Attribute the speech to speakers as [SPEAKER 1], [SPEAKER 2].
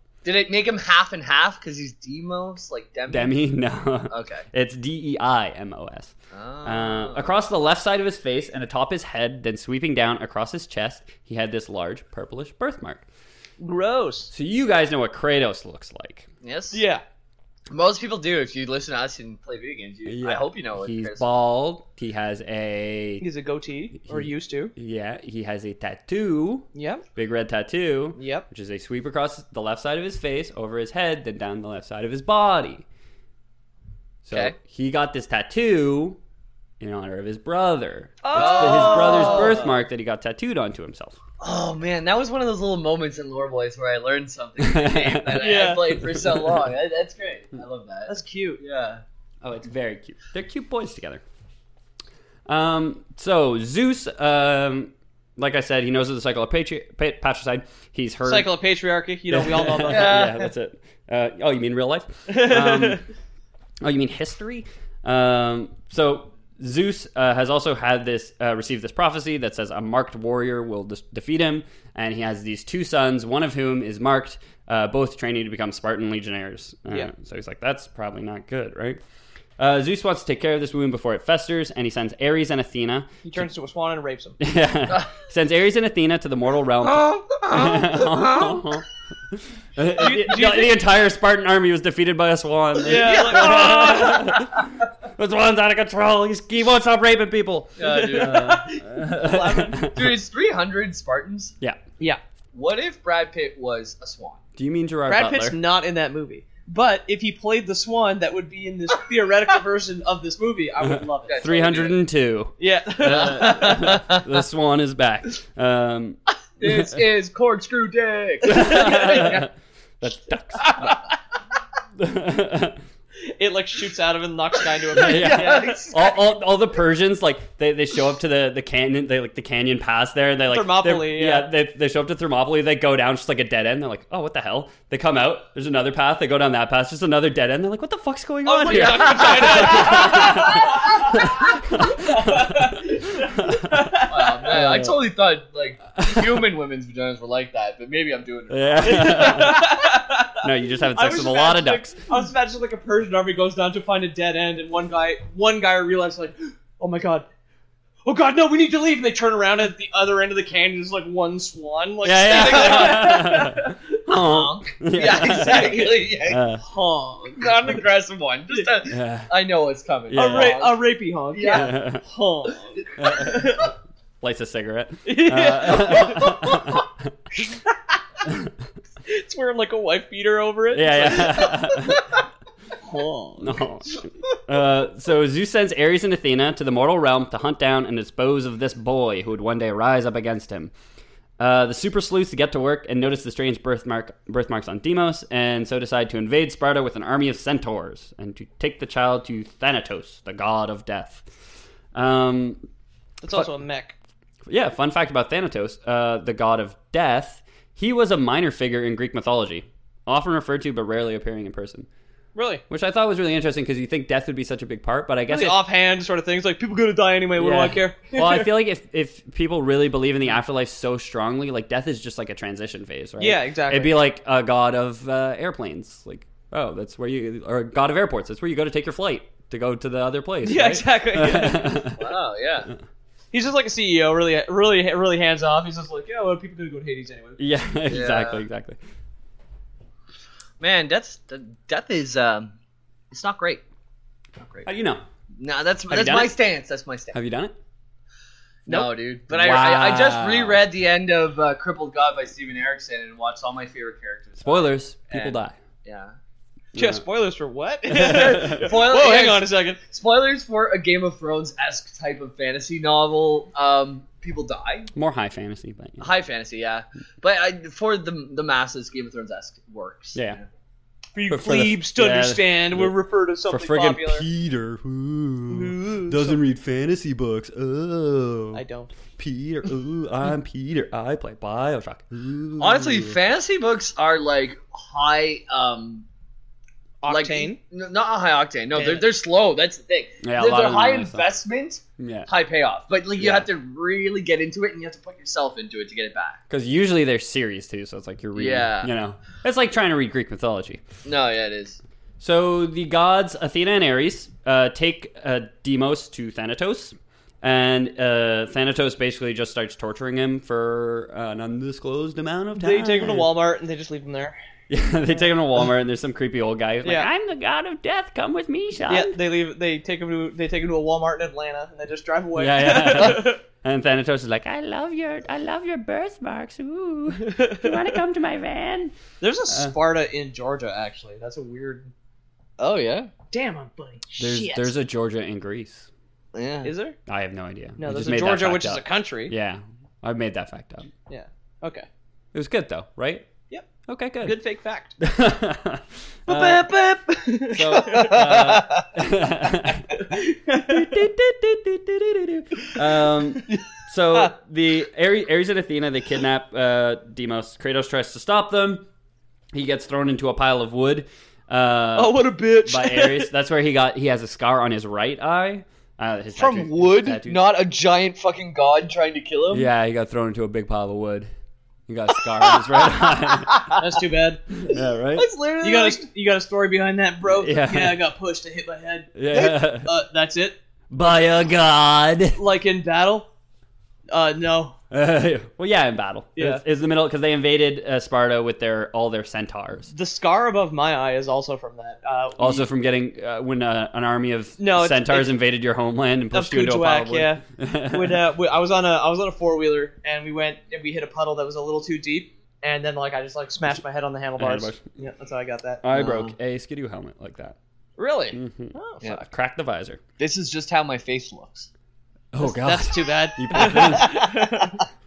[SPEAKER 1] Did it make him half and half because he's Demos like Demi?
[SPEAKER 2] Demi, no.
[SPEAKER 1] Mm-hmm. Okay.
[SPEAKER 2] It's D E I M O S.
[SPEAKER 1] Oh.
[SPEAKER 2] Uh, across the left side of his face and atop his head, then sweeping down across his chest, he had this large purplish birthmark.
[SPEAKER 3] Gross.
[SPEAKER 2] So you guys know what Kratos looks like.
[SPEAKER 1] yes.
[SPEAKER 3] Yeah.
[SPEAKER 1] Most people do. If you listen to us and play video games, you, I hope you know what
[SPEAKER 2] He's
[SPEAKER 1] Chris-
[SPEAKER 2] bald. He has a
[SPEAKER 3] He's a goatee, or used to.
[SPEAKER 2] yeah. He has a tattoo,
[SPEAKER 3] Yep.
[SPEAKER 2] big red tattoo,
[SPEAKER 3] Yep.
[SPEAKER 2] which is a sweep across the left side of his face, over his head, then down the left side of his body. So
[SPEAKER 1] Okay.
[SPEAKER 2] he got this tattoo in honor of his brother.
[SPEAKER 3] Oh.
[SPEAKER 2] His brother's birthmark that he got tattooed onto himself.
[SPEAKER 1] Oh man, that was one of those little moments in Lore Boys where I learned something in a game that I
[SPEAKER 3] Yeah.
[SPEAKER 1] played for so long. I, that's great. I love that.
[SPEAKER 3] That's cute.
[SPEAKER 1] yeah.
[SPEAKER 2] Oh, it's very cute. They're cute boys together. Um, so Zeus, um, like I said, he knows of the cycle of patri- pa- patricide. He's heard
[SPEAKER 3] Cycle of patriarchy. You know, we all know about that.
[SPEAKER 2] yeah, that's it. Uh, oh, you mean real life? Um, oh, you mean history? Um, so Zeus uh, has also had this uh, received this prophecy that says a marked warrior will des- defeat him, and he has these two sons, one of whom is marked, uh, both training to become Spartan legionnaires. Uh,
[SPEAKER 3] Yeah.
[SPEAKER 2] So he's like, that's probably not good, right? Uh, Zeus wants to take care of this wound before it festers, and he sends Ares and Athena.
[SPEAKER 3] He turns to a swan and rapes him.
[SPEAKER 2] sends Ares and Athena to the mortal realm. to- oh. the, Uh-huh. the entire Spartan army was defeated by a swan.
[SPEAKER 3] Yeah. like, "Ah!"
[SPEAKER 2] the swan's out of control. He's, he won't stop raping people. Uh,
[SPEAKER 1] Yeah, Uh, dude.
[SPEAKER 2] yeah.
[SPEAKER 1] dude, it's 300 Spartans.
[SPEAKER 3] yeah.
[SPEAKER 1] What if Brad Pitt was a swan?
[SPEAKER 2] Do you mean Gerard
[SPEAKER 3] Brad
[SPEAKER 2] Butler?
[SPEAKER 3] Pitt's not in that movie. But if he played the swan, that would be in this theoretical version of this movie. I would love it.
[SPEAKER 2] 302.
[SPEAKER 3] Yeah.
[SPEAKER 2] Uh, the swan is back. Um,
[SPEAKER 1] This is corkscrew dick.
[SPEAKER 2] that's ducks.
[SPEAKER 3] it like shoots out of him and knocks down to a
[SPEAKER 2] Yeah.
[SPEAKER 3] yeah.
[SPEAKER 2] all, all, all the Persians like they, they show up to the the canyon they like the canyon pass there and they like
[SPEAKER 3] Thermopylae,
[SPEAKER 2] they're-
[SPEAKER 3] yeah.
[SPEAKER 2] they, they show up to Thermopylae they go down just like a dead end they're like oh what the hell they come out there's another path they go down that path just another dead end they're like what the fuck's going
[SPEAKER 3] Oh
[SPEAKER 2] on
[SPEAKER 3] my
[SPEAKER 2] here
[SPEAKER 3] God, vagina.
[SPEAKER 1] Wow, man, I totally thought like human women's vaginas were like that, but maybe I'm doing it. wrong.
[SPEAKER 2] yeah no you just having
[SPEAKER 3] I
[SPEAKER 2] sex
[SPEAKER 3] was
[SPEAKER 2] with a lot of
[SPEAKER 3] imagining-
[SPEAKER 2] ducks
[SPEAKER 3] I was imagining like a Persian army goes down to find a dead end, and one guy, one guy realizes like, oh my god, oh god, no, we need to leave. And they turn around and at the other end of the canyon. There's like one swan, like
[SPEAKER 2] yeah
[SPEAKER 3] standing there.
[SPEAKER 2] yeah Honk.
[SPEAKER 1] Yeah, exactly. Yeah.
[SPEAKER 2] Uh,
[SPEAKER 3] Honk.
[SPEAKER 1] Not an aggressive one. Just a,
[SPEAKER 2] yeah.
[SPEAKER 1] I know it's coming.
[SPEAKER 2] Yeah.
[SPEAKER 3] A, ra- a rapey honk.
[SPEAKER 1] Yeah.
[SPEAKER 3] Honk.
[SPEAKER 2] lights a cigarette Uh,
[SPEAKER 3] It's wearing like a wife beater over it.
[SPEAKER 2] yeah yeah
[SPEAKER 3] Honk.
[SPEAKER 2] No. Uh, so Zeus sends Ares and Athena to the mortal realm to hunt down and dispose of this boy who would one day rise up against him. Uh, the super sleuths get to work and notice the strange birthmark birthmarks on Demos, and so decide to invade Sparta with an army of centaurs and to take the child to Thanatos, the god of death. Um,
[SPEAKER 3] That's also a mech.
[SPEAKER 2] yeah, fun fact about Thanatos, uh, the god of death. He was a minor figure in Greek mythology, often referred to but rarely appearing in person
[SPEAKER 3] Really.
[SPEAKER 2] which I thought was really interesting because you think death would be such a big part, but I guess
[SPEAKER 3] Really
[SPEAKER 2] if-
[SPEAKER 3] offhand sort of things like people gonna die anyway. What do oh, I
[SPEAKER 2] Yeah.
[SPEAKER 3] care?
[SPEAKER 2] well, I feel like if if people really believe in the afterlife so strongly, like death is just like a transition phase, right?
[SPEAKER 3] Yeah, exactly.
[SPEAKER 2] It'd be like a god of uh, airplanes, like oh, that's where you or a god of airports. That's where you go to take your flight to go to the other place.
[SPEAKER 3] yeah,
[SPEAKER 2] right?
[SPEAKER 3] exactly.
[SPEAKER 1] Wow. Yeah.
[SPEAKER 3] He's just like a CEO, really, really, really hands off. He's just like, yeah, well, people gonna go to Hades anyway.
[SPEAKER 2] yeah, exactly, exactly.
[SPEAKER 1] Man, that's that, death is um, it's not great. Not great.
[SPEAKER 2] How do you know?
[SPEAKER 1] No, that's
[SPEAKER 2] you
[SPEAKER 1] that's
[SPEAKER 2] done
[SPEAKER 1] my
[SPEAKER 2] it?
[SPEAKER 1] stance. That's my stance.
[SPEAKER 2] Have you done it?
[SPEAKER 1] No, dude. But I, I I just
[SPEAKER 2] Wow.
[SPEAKER 1] reread the end of uh, Crippled God by Steven Erickson and watched all my favorite characters.
[SPEAKER 2] Spoilers. People
[SPEAKER 3] Eh.
[SPEAKER 1] And-
[SPEAKER 2] die.
[SPEAKER 1] Yeah.
[SPEAKER 3] Yeah,
[SPEAKER 2] Yeah.
[SPEAKER 3] spoilers for what?
[SPEAKER 1] Spoiler-
[SPEAKER 3] Whoa, hang
[SPEAKER 1] yes.
[SPEAKER 3] on a second.
[SPEAKER 1] Spoilers for a Game of Thrones esque type of fantasy novel. Um, people die.
[SPEAKER 2] More high fantasy, but yeah.
[SPEAKER 1] High fantasy, yeah. But I, for the the masses, Game of Thrones esque works.
[SPEAKER 2] Yeah.
[SPEAKER 3] For you
[SPEAKER 2] For- for the-
[SPEAKER 3] plebes
[SPEAKER 2] yeah,
[SPEAKER 3] to understand, we refer to
[SPEAKER 2] for
[SPEAKER 3] something
[SPEAKER 2] friggin'
[SPEAKER 3] popular.
[SPEAKER 2] Peter, who
[SPEAKER 3] Ooh,
[SPEAKER 2] doesn't read fantasy books. Oh,
[SPEAKER 3] so- I don't.
[SPEAKER 2] Peter, ooh, I'm Peter. I play Bioshock. Ooh.
[SPEAKER 1] Honestly, fantasy books are like high um Like,
[SPEAKER 4] Octane.
[SPEAKER 1] n- not high octane. No,
[SPEAKER 4] Damn
[SPEAKER 1] they're,
[SPEAKER 4] it.
[SPEAKER 1] they're slow. That's the thing.
[SPEAKER 2] Yeah, a
[SPEAKER 1] they're
[SPEAKER 2] lot
[SPEAKER 1] they're
[SPEAKER 2] of them
[SPEAKER 1] high
[SPEAKER 2] are slow.
[SPEAKER 1] investment,
[SPEAKER 2] Yeah,
[SPEAKER 1] high payoff. But like you
[SPEAKER 2] Yeah.
[SPEAKER 1] have to really get into it, and you have to put yourself into it to get it back.
[SPEAKER 2] because usually they're series too, so it's like you're reading.
[SPEAKER 1] Yeah.
[SPEAKER 2] You know, it's like trying to read Greek mythology.
[SPEAKER 1] No, yeah, it is.
[SPEAKER 2] So the gods Athena and Ares uh, take uh, Deimos to Thanatos, and uh, Thanatos basically just starts torturing him for an undisclosed amount of time.
[SPEAKER 3] They take him to Walmart and they just leave him there.
[SPEAKER 2] Yeah, they take him to Walmart, and there's some creepy old guy who's like,
[SPEAKER 3] Yeah.
[SPEAKER 2] "I'm the god of death. Come with me, son."
[SPEAKER 3] Yeah, they leave. They take him to. They take him to a Walmart in Atlanta and they just drive away.
[SPEAKER 2] Yeah, yeah. And Thanatos is like, "I love your, I love your birthmarks. Ooh, you want to come to my van?"
[SPEAKER 3] There's a Sparta in Georgia actually. That's a weird.
[SPEAKER 1] Oh yeah,
[SPEAKER 3] Damn, I'm funny.
[SPEAKER 2] There's,
[SPEAKER 3] Shit.
[SPEAKER 2] there's a Georgia in Greece.
[SPEAKER 1] yeah.
[SPEAKER 3] Is there?
[SPEAKER 2] I have no idea.
[SPEAKER 3] No,
[SPEAKER 2] I
[SPEAKER 3] there's
[SPEAKER 2] just
[SPEAKER 3] a
[SPEAKER 2] made that
[SPEAKER 3] Georgia,
[SPEAKER 2] fact
[SPEAKER 3] which is a
[SPEAKER 2] up.
[SPEAKER 3] country.
[SPEAKER 2] Yeah, I made that fact up.
[SPEAKER 3] Yeah. Okay.
[SPEAKER 2] It was good though, right?
[SPEAKER 3] Yep.
[SPEAKER 2] Okay, good.
[SPEAKER 3] Good fake fact.
[SPEAKER 2] Uh, so, uh, um, so the Ares, Ares and Athena they kidnap uh, Deimos. Kratos tries to stop them. He gets thrown into a pile of wood. Uh,
[SPEAKER 3] oh, what a bitch.
[SPEAKER 2] by Ares. That's where he got. He has a scar on his right eye. Uh, his
[SPEAKER 1] From
[SPEAKER 2] tattoo- his
[SPEAKER 1] wood,
[SPEAKER 2] tattoo-
[SPEAKER 1] not a giant fucking god trying to kill him.
[SPEAKER 2] Yeah, he got thrown into a big pile of wood. He got a scar on his right eye.
[SPEAKER 3] That's too bad.
[SPEAKER 2] yeah, right.
[SPEAKER 1] That's literally
[SPEAKER 3] You got
[SPEAKER 1] like-
[SPEAKER 3] a, you got a story behind that, bro?
[SPEAKER 2] Yeah.
[SPEAKER 3] I got pushed. I hit my head.
[SPEAKER 2] Yeah.
[SPEAKER 3] Uh, that's it.
[SPEAKER 2] By a god.
[SPEAKER 3] Like in battle. Uh, no.
[SPEAKER 2] Uh, well, yeah, in battle.
[SPEAKER 3] Yeah.
[SPEAKER 2] Is the middle because they invaded uh, Sparta with their all their centaurs.
[SPEAKER 3] The scar above my eye is also from that. Uh,
[SPEAKER 2] Also, from getting uh, when uh, an army of
[SPEAKER 3] No, it's-
[SPEAKER 2] centaurs
[SPEAKER 3] it's-
[SPEAKER 2] invaded your homeland and
[SPEAKER 3] of
[SPEAKER 2] pushed you into a pile of
[SPEAKER 3] Kuchak,
[SPEAKER 2] wood.
[SPEAKER 3] yeah. when, uh, we- I was on a I was on a four wheeler and we went and we hit a puddle that was a little too deep and then like I just like smashed my head on the handlebars.
[SPEAKER 2] Handlebars.
[SPEAKER 3] Yeah, that's how I got that.
[SPEAKER 2] I Mm. broke a skidoo helmet like that. Mm-hmm.
[SPEAKER 1] really.
[SPEAKER 3] Oh,
[SPEAKER 1] Yeah.
[SPEAKER 3] fuck.
[SPEAKER 2] Cracked the visor.
[SPEAKER 1] This is just how my face looks.
[SPEAKER 2] Oh god.
[SPEAKER 3] That's too bad.
[SPEAKER 2] You put it in.